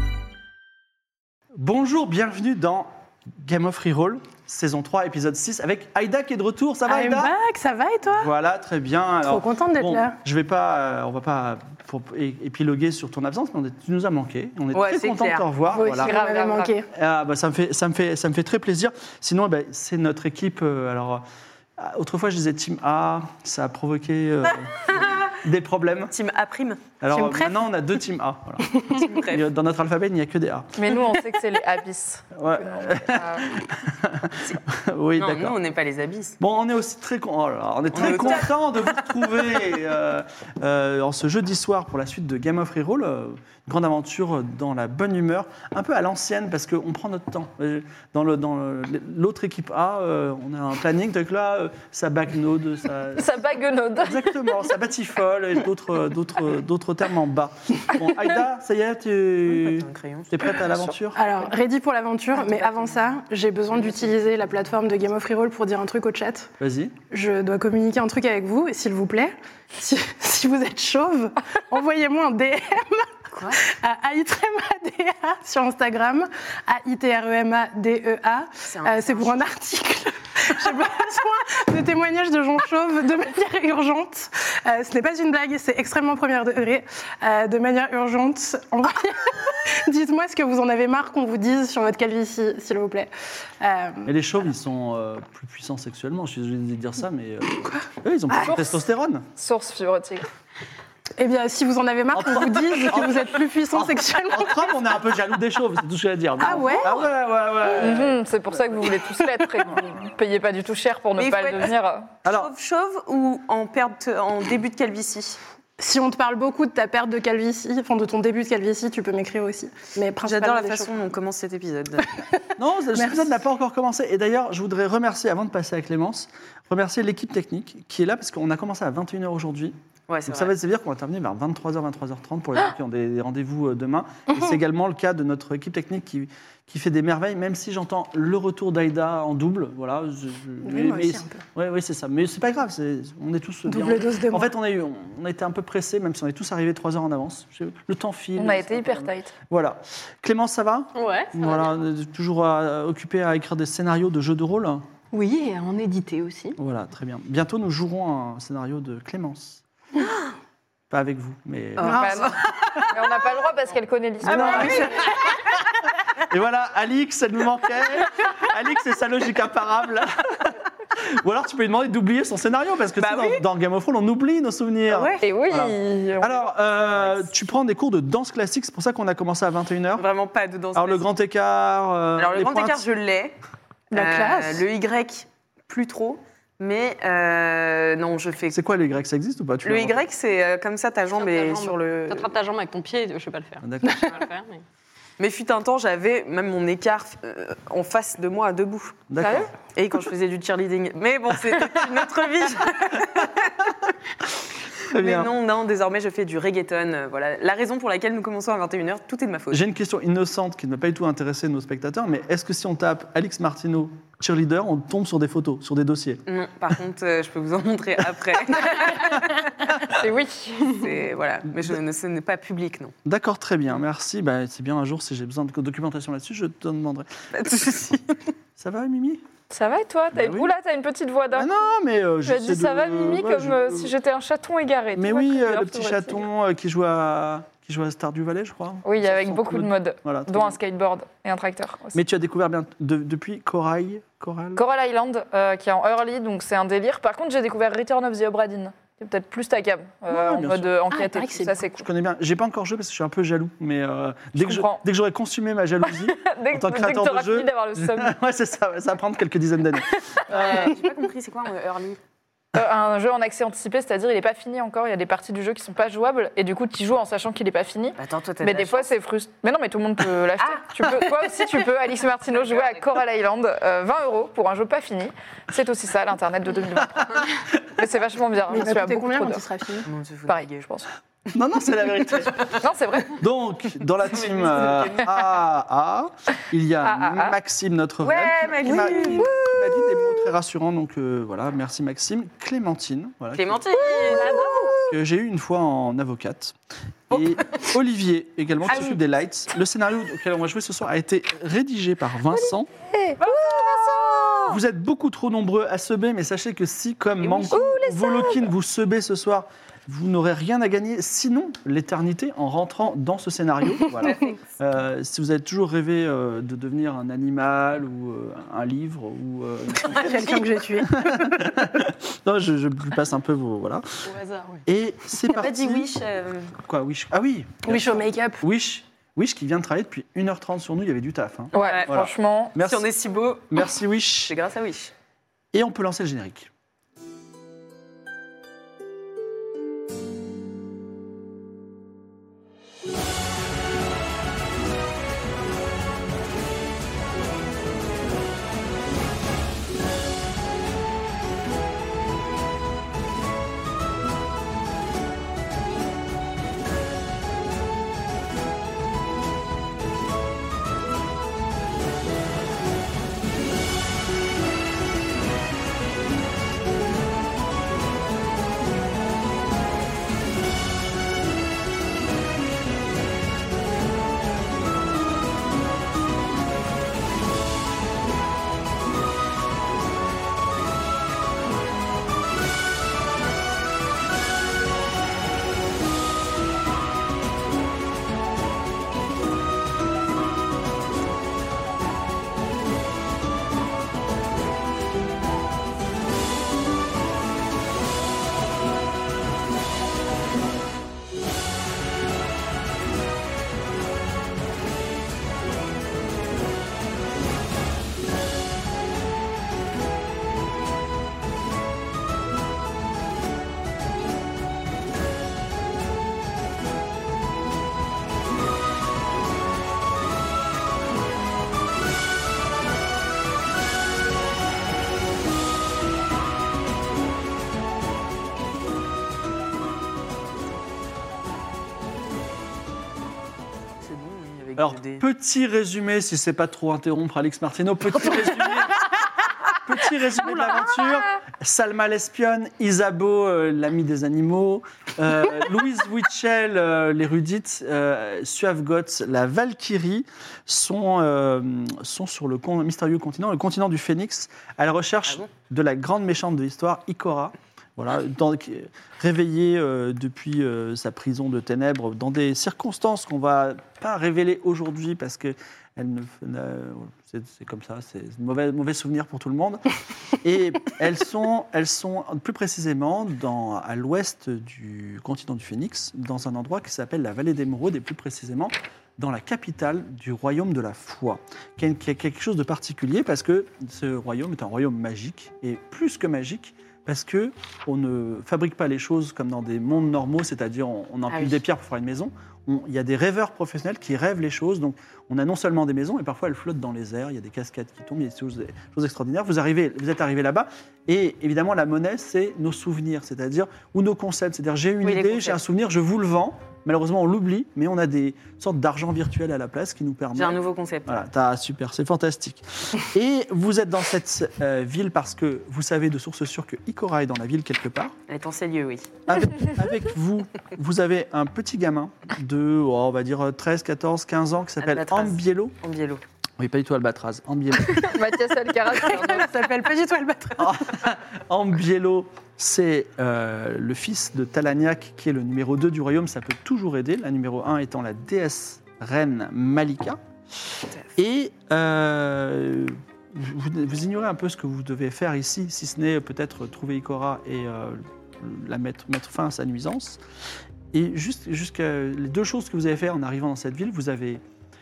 Bonjour, bienvenue dans Game of Reroll, saison 3, épisode 6, avec Aïda qui est de retour. Ah, Ça va, I'm Aïda bah. back, ça va et toi Voilà, très bien. Alors, contente d'être bon, là. Je vais pas, euh, on va pas pour- é- épiloguer sur ton absence, mais on est- tu nous as manqué. On est Ouais, très c'est content clair. de te revoir. Vous aussi, voilà. vous Grave, m'avez grave, manqué. Ah, bah, ça, me fait, ça, me fait, ça me fait très plaisir. Sinon, eh ben, c'est notre équipe. euh, alors, euh, autrefois, je disais Team A, ça a provoqué euh, des problèmes. Team A prime. Alors Team euh, Pref. maintenant, on a deux Team A. voilà. Il y a- Dans notre alphabet, il n'y a que des A. Mais nous, on sait que c'est les abysses. Ouais, Ah, oui, non, nous, d'accord. on n'est pas les abysses. Bon, on est aussi très, con- oh là là, on est très est au top. content de vous retrouver euh, euh, en ce jeudi soir pour la suite de Game of Reroll. euh, une grande aventure dans la bonne humeur, un peu à l'ancienne parce qu'on prend notre temps. Euh, Dans l'autre dans le- l'autre équipe A, euh, on a un planning, donc là, euh, ça backnode, ça, ça baguenaude. Exactement, ça batifole et d'autres, d'autres, d'autres termes en bas. Bon, Aïda, ça y est, tu Un crayon. es prête à l'aventure Alors, ready pour Ah, l'aventure, mais avant ça, j'ai besoin d'utiliser la plateforme de Game of Reroll pour dire un truc au chat. Vas-y. Je dois communiquer un truc avec vous, et s'il vous plaît, si, si vous êtes chauve, envoyez-moi un DM Quoi à AITREMADEA sur Instagram, E A-I-T-R-E-M-A-D-E-A. C'est un- Euh, C'est pour un article. J'ai besoin de témoignages de gens chauves de manière urgente. Euh, ce n'est pas une blague, c'est extrêmement première degré. Euh, de manière urgente, envoyez- dites-moi ce que vous en avez marre qu'on vous dise sur votre calvitie, s'il vous plaît. Euh, Mais les chauves, ils sont euh, plus puissants sexuellement. Je suis désolé de dire ça, mais. euh, eux, ils ont plus de Ah. testostérone. Source fibrotique. eh bien, si vous en avez marre qu'on vous dise que vous êtes plus puissant sexuellement, En trame, on est un peu jaloux des chauves, c'est tout ce que j'ai à dire. Ah ouais Ah ouais, ouais, ouais. Mhm, c'est pour ça que vous voulez tous l'être et que vous ne payez pas du tout cher pour ne Mais il pas faut le être- devenir. Alors, Chauve, chauve ou en, perte, en début de calvitie si on te parle beaucoup de ta perte de calvitie, enfin de ton début de calvitie, tu peux m'écrire aussi. Mais J'adore principalement la des façon chauves. dont on commence cet épisode. non, cet épisode n'a pas encore commencé. Et d'ailleurs, je voudrais remercier, avant de passer à Clémence, remercier l'équipe technique qui est là parce qu'on a commencé à 21h aujourd'hui. Ouais, c'est Donc ça vrai. va ça veut dire qu'on va terminer vers 23h, 23h30 pour les gens qui ont des, des rendez-vous euh, demain. Mhm. Et c'est également le cas de notre équipe technique qui, qui fait des merveilles, même si j'entends le retour d'Aïda en double. Voilà, je- je- Oui, moi aussi, hein. un peu. ouais, ouais, c'est ça. Mais c'est pas grave, c'est- on est tous bien. Double dose de En moi. fait, on a, eu, on a été un peu pressés, même si on est tous arrivés 3 heures en avance. Je- Le temps file. On a été hyper tight. Voilà. Clémence, ça va Ouais. Voilà, euh, toujours euh, occupée à écrire des scénarios de jeux de rôle. Oui, et en édité aussi. Voilà, très bien. Bientôt, nous jouerons un scénario de Clémence. pas avec vous, mais. Oh. Bah, non. Mais on n'a pas le droit parce qu'elle connaît Ah l'histoire. bah Ah, Et voilà, Alix, elle nous manquait. Alix et sa logique imparable. Ou alors tu peux lui demander d'oublier son scénario parce que tu Bah sais, dans, dans Game of Thrones, on oublie nos Ah souvenirs. Et oui, on- Alors, euh, tu prends des cours de danse classique, c'est pour ça qu'on a commencé à 21h. Vraiment pas de danse. Alors, le classique. grand écart. euh, Alors, le les grand pointes. écart, je l'ai. La Euh, classe. Le Y, plus trop. Mais euh, non, je fais. C'est quoi le Y Ça existe ou pas tu Le l'as inventé Y, c'est euh, comme ça, ta jambe ta est jambe. sur le. T'attrapes ta jambe avec ton pied, je sais pas le faire. Ah, D'accord. Je sais pas le faire, mais- Mais fut un temps, j'avais même mon écart euh, en face de moi, debout. D'accord. Et quand je faisais du cheerleading. Mais bon, c'était une autre vie. Très Mais bien. non, non, désormais je fais du reggaeton. euh, Voilà. La raison pour laquelle nous commençons à 21h, tout est de ma faute. J'ai une question innocente qui ne va pas du tout intéresser nos spectateurs, mais est-ce que si on tape Alix Martineau, cheerleader, on tombe sur des photos, sur des dossiers Non, par contre, euh, je peux vous en montrer après. c'est oui. C'est- voilà. Mais je ne, ce n'est pas public, non. D'accord, très bien, merci. Bah, c'est bien un jour, si j'ai besoin de documentation là-dessus, je te demanderai. Pas de souci. Ça va, Mimi Ça va et toi Bah T'as- oui. Oula, t'as une petite voix Ah d'homme. Non, mais euh, Je j'essaie dis ça de- va, Mimi, ouais, comme je- euh, si j'étais un chaton égaré. Mais Tu vois, oui, Clear euh, le petit Fluorescing. chaton euh, qui joue à qui joue à Star du Valais, je crois. Oui, avec Sans- beaucoup de modes, Voilà. très dont bien. un skateboard et un tracteur. aussi. Mais tu as découvert bien de- depuis Corail, Coral. Coral Island, euh, qui est en early, donc c'est un délire. Par contre, j'ai découvert Return of the Obra Dinn, qui est peut-être plus ta gamme, euh, Ouais, en bien mode Ah, il enquête paraît et que tout. c'est Ça, bon. c'est cool. Je connais bien. J'ai pas encore joué parce que je suis un peu jaloux, mais euh, dès, que je- comprends. dès que j'aurais consumé ma jalousie, Dès En tant que dès créateur de t'auras jeu- fini d'avoir le somme. ouais, c'est ça, ouais, ça va prendre quelques dizaines d'années. J'ai pas compris, c'est quoi un early euh, un jeu en accès anticipé, c'est-à-dire il n'est pas fini encore, il y a des parties du jeu qui sont pas jouables, et du coup tu joues en sachant qu'il n'est pas fini. Bah, attends, toi, t'as Mais de la des fois c'est frustrant. Mais non, mais tout le monde peut l'acheter. Ah. Tu peux- toi aussi tu peux, Alix Martino, jouer à Coral Island, euh, 20 euros pour un jeu pas fini. C'est aussi ça, l'Internet de 2023. mais c'est vachement bien, hein, Mais je il va suis à coûter beaucoup combien trop quand d'heures. il sera fini chance. Faut Pareil, je pense. Non, non, c'est la vérité. Non, c'est vrai. Donc, dans la team euh, AA, il y a Ah, ah, ah. Maxime, notre Ouais, reine, qui m'a qui m'a dit Maxime. des mots très rassurants. Donc euh, voilà, merci Maxime. Clémentine, voilà, Clémentine que Euh, j'ai eu une fois en avocate. Et Olivier, également, qui Ah oui. suit des lights. Le scénario auquel on va jouer ce soir a été rédigé par Vincent. Vous êtes beaucoup trop nombreux à seber, mais sachez que si, comme Manco, Volokin, vous sebez ce soir, vous n'aurez rien à gagner, sinon l'éternité en rentrant dans ce scénario. Voilà. Euh, si vous avez toujours rêvé euh, de devenir un animal ou euh, un livre ou euh, Quelqu'un que j'ai tué. non, je, je passe un peu vos voilà. Au hasard, oui. Et c'est T'as pas parti. dit Wish euh, Quoi, Wish Ah oui, Wish au make-up. Wish, Wish qui vient de travailler depuis 1h30 sur nous, il y avait du taf. hein. Ouais, Voilà. franchement. Merci, Si on est si beau, merci Wish. c'est grâce à Wish. Et on peut lancer le générique. C'est bon, oui, avec Alors, des... petit résumé, si c'est pas trop interrompre Alex Martino, petit résumé. Petit résumé de l'aventure. Salma l'espionne, Isabeau, euh, l'ami des animaux, euh, Louise Wichel, euh, l'érudite, euh, Suave Gotz, la Valkyrie, sont, euh, sont sur le con- mystérieux continent, le continent du Phénix, à la recherche Ah bon de la grande méchante de l'histoire, Ikora. Voilà, dans- qui est réveillée euh, depuis euh, sa prison de ténèbres, dans des circonstances qu'on va pas révéler aujourd'hui parce que elle ne, n'a- c'est c'est comme ça, c'est un mauvais, mauvais souvenir pour tout le monde. Et elles sont, elles sont plus précisément dans, à l'ouest du continent du Phénix, dans un endroit qui s'appelle la vallée d'Émeraude, et plus précisément dans la capitale du royaume de la foi, qui a, qui a quelque chose de particulier parce que ce royaume est un royaume magique, et plus que magique, parce que on ne fabrique pas les choses comme dans des mondes normaux, c'est-à-dire on, on Ah empile oui. des pierres pour faire une maison. On- Il y a des rêveurs professionnels qui rêvent les choses, donc on a non seulement des maisons, mais parfois elles flottent dans les airs, il y a des cascades qui tombent, il y a des choses, des choses extraordinaires. Vous, arrivez, vous êtes arrivé là-bas, et évidemment, la monnaie, c'est nos souvenirs, c'est-à-dire, ou nos concepts. C'est-à-dire, j'ai une Oui, les idée, concepts. j'ai un souvenir, je vous le vends. Malheureusement, on l'oublie, mais on a des sortes d'argent virtuel à la place qui nous permet. J'ai un nouveau concept. Voilà, t'as- super, c'est fantastique. Et vous êtes dans cette euh, ville parce que vous savez de source sûre que Ikora est dans la ville quelque part. Elle est en ces lieux, oui. Avec, avec vous, vous avez un petit gamin de, oh, on va dire, 13, 14, 15 ans qui s'appelle Albatras. Ambiello. En biélo. Oui, pas du tout Albatraz, Ambiello. Mathias Alcaraz, Ça s'appelle pas du tout Albatros. Ambiello, c'est euh, le fils de Talaniac, qui est le numéro 2 du royaume. Ça peut toujours aider. La numéro 1 étant la déesse reine Malika. Et euh, vous, vous ignorez un peu ce que vous devez faire ici, si ce n'est peut-être trouver Ikora et euh, la mettre, mettre fin à sa nuisance. Et juste, jusqu'à les deux choses que vous avez fait en arrivant dans cette ville, vous avez